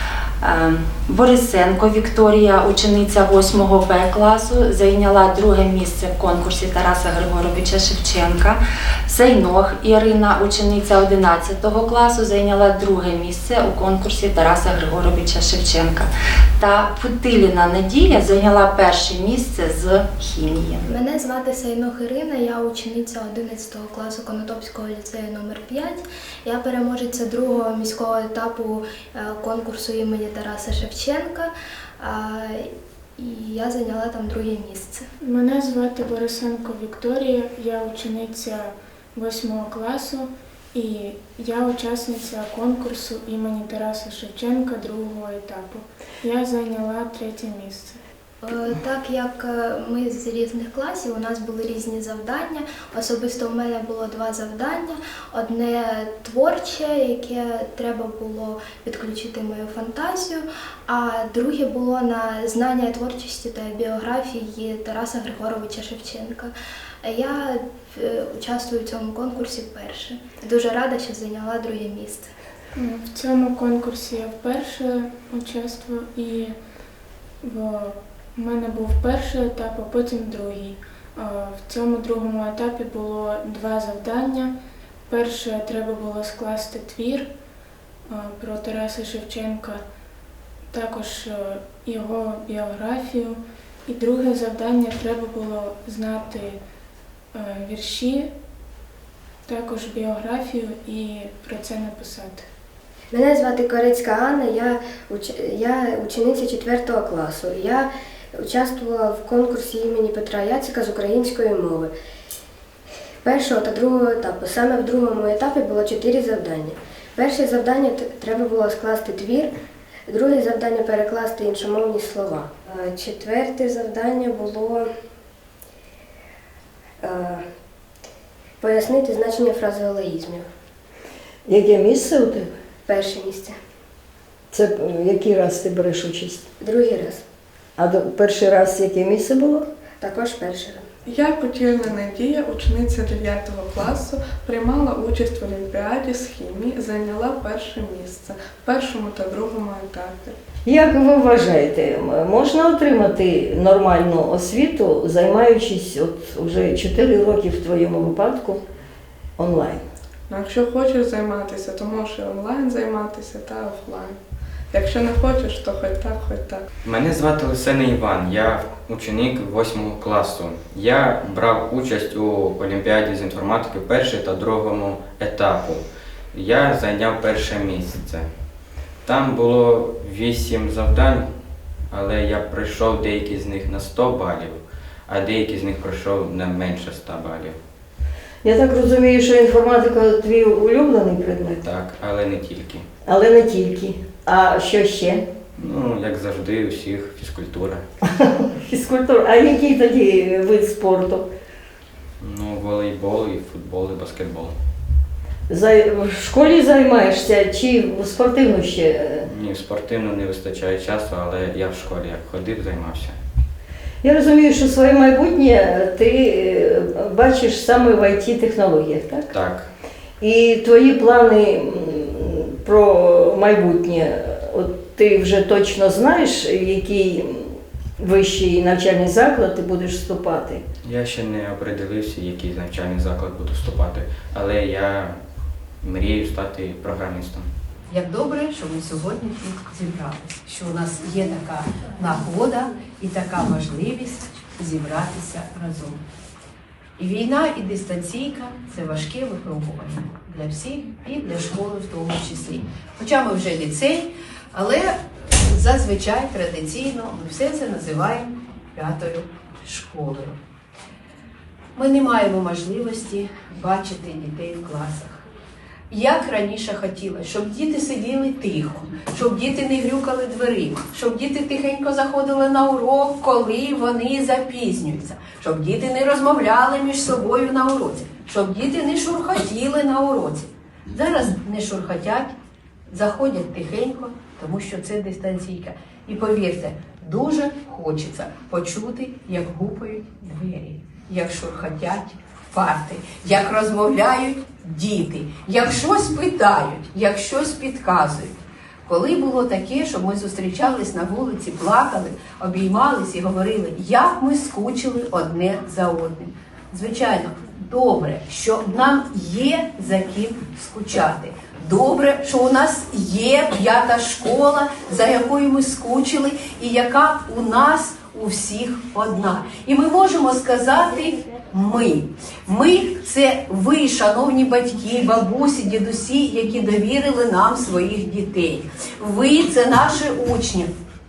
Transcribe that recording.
Е, Борисенко Вікторія, учениця 8 Б класу, зайняла друге місце в конкурсі Тараса Григоровича Шевченка. Сейнох Ірина, учениця 11 класу, зайняла друге місце у конкурсі Тараса Григоровича Шевченка. Та Путиліна Надія зайняла перше місце з хімії. Мене звати Сайнох Ірина, я учениця 11 класу Конотопського ліцею номер 5 Я переможеця другого міського етапу е, конкурсу імені Тараса Шевченка. І я зайняла там друге місце. Мене звати Борисенко Вікторія, я учениця 8 класу і я учасниця конкурсу імені Тараса Шевченка другого етапу. Я зайняла третє місце. Е, Так як е, ми з різних класів, у нас були різні завдання. Особисто у мене було два завдання: одне творче, яке треба було підключити мою фантазію, а друге було на знання творчості та біографії Тараса Григоровича Шевченка. Я е, участвую в цьому конкурсі вперше. Дуже рада, що зайняла друге місце. В цьому конкурсі я вперше участвую і в у мене був перший етап, а потім другий. В цьому другому етапі було два завдання. Перше треба було скласти твір про Тараса Шевченка, також е, його біографію. І друге завдання треба було знати е, вірші, також біографію і про це написати. Мене звати Корецька Анна, я, я учениця 4 класу. Я участвувала в конкурсі імені Петра Яцика з української мови першого та другого етапу. Саме в другому етапі було чотири завдання. Перше завдання треба було скласти твір, друге завдання перекласти іншомовні слова. Е, Четверте завдання було е, пояснити значення фразеологізмів. Яке місце у тебе? Перше місце, Це е, який раз ти береш участь? другий раз, А перший раз яке місце було? також перший раз. Я Потільна Надія, учениця 9 класу, приймала участь в Олімпіаді з хімії, зайняла перше місце в першому та другому етапі. Як ви вважаєте, можна отримати нормальну освіту, займаючись от уже 4 роки в твоєму випадку онлайн? Ну, якщо хочеш займатися, то можеш і онлайн займатися та офлайн. Якщо не хочеш, то хоч так, хоч так. Мене звати Лисений Іван, я ученик 8 класу. Я брав участь у Олімпіаді з інформатики перший та другому етапу. Я зайняв перше місце. Там було 8 завдань, але я пройшов деякі з них на 100 балів, а деякі з них пройшов на менше 100 балів. Я так розумію, що інформатика твій улюблений предмет, Так, але не тільки. але не тільки. А що ще? Ну, як завжди, у всіх фізкультура. Фізкультура. А який тоді вид спорту? Ну, волейбол, і футбол, і баскетбол. За- В школі займаєшся чи в спортивну ще? Ні, спортивно не вистачає часу, але я в школі як ходив, займався. Я розумію, що своє майбутнє ти е, бачиш саме в it технологіях так? Так, І твої плани про майбутнє, от ти вже точно знаєш, який вищий навчальний заклад ти будеш вступати. я ще не определився, який навчальний заклад буду вступати, але я мрію стати програмістом. Як добре, що ми сьогодні тут зібралися, що у нас є така нагода і така можливість зібратися разом. І війна, і дистанційка це важке випробування для всіх і для школи в тому числі. Хоча ми вже ліцей, але зазвичай традиційно ми все це називаємо п'ятою школою. Ми не маємо можливості бачити дітей в класах. Як раніше хотіла, щоб діти сиділи тихо, щоб діти не грюкали дверима, щоб діти тихенько заходили на урок, коли вони запізнюються, щоб діти не розмовляли між собою на уроці, щоб діти не шурхотіли на уроці. Зараз не шурхотять, заходять тихенько, тому що це дистанційка. І повірте, дуже хочеться почути, як гупають двері, як шурхотять парти, як розмовляють діти, як щось питають, як щось підказують. Коли було таке, що ми зустрічались на вулиці, плакали, обіймались і говорили, як ми скучили одне за одним. Звичайно, добре, що нам є за ким скучати. Добре, що у нас є п'ята школа, за якою ми скучили, і яка у нас у всіх одна. І ми можемо сказати ми. Ми це ви, шановні батьки, бабусі, дідусі, які довірили нам своїх дітей. Ви це наші учні.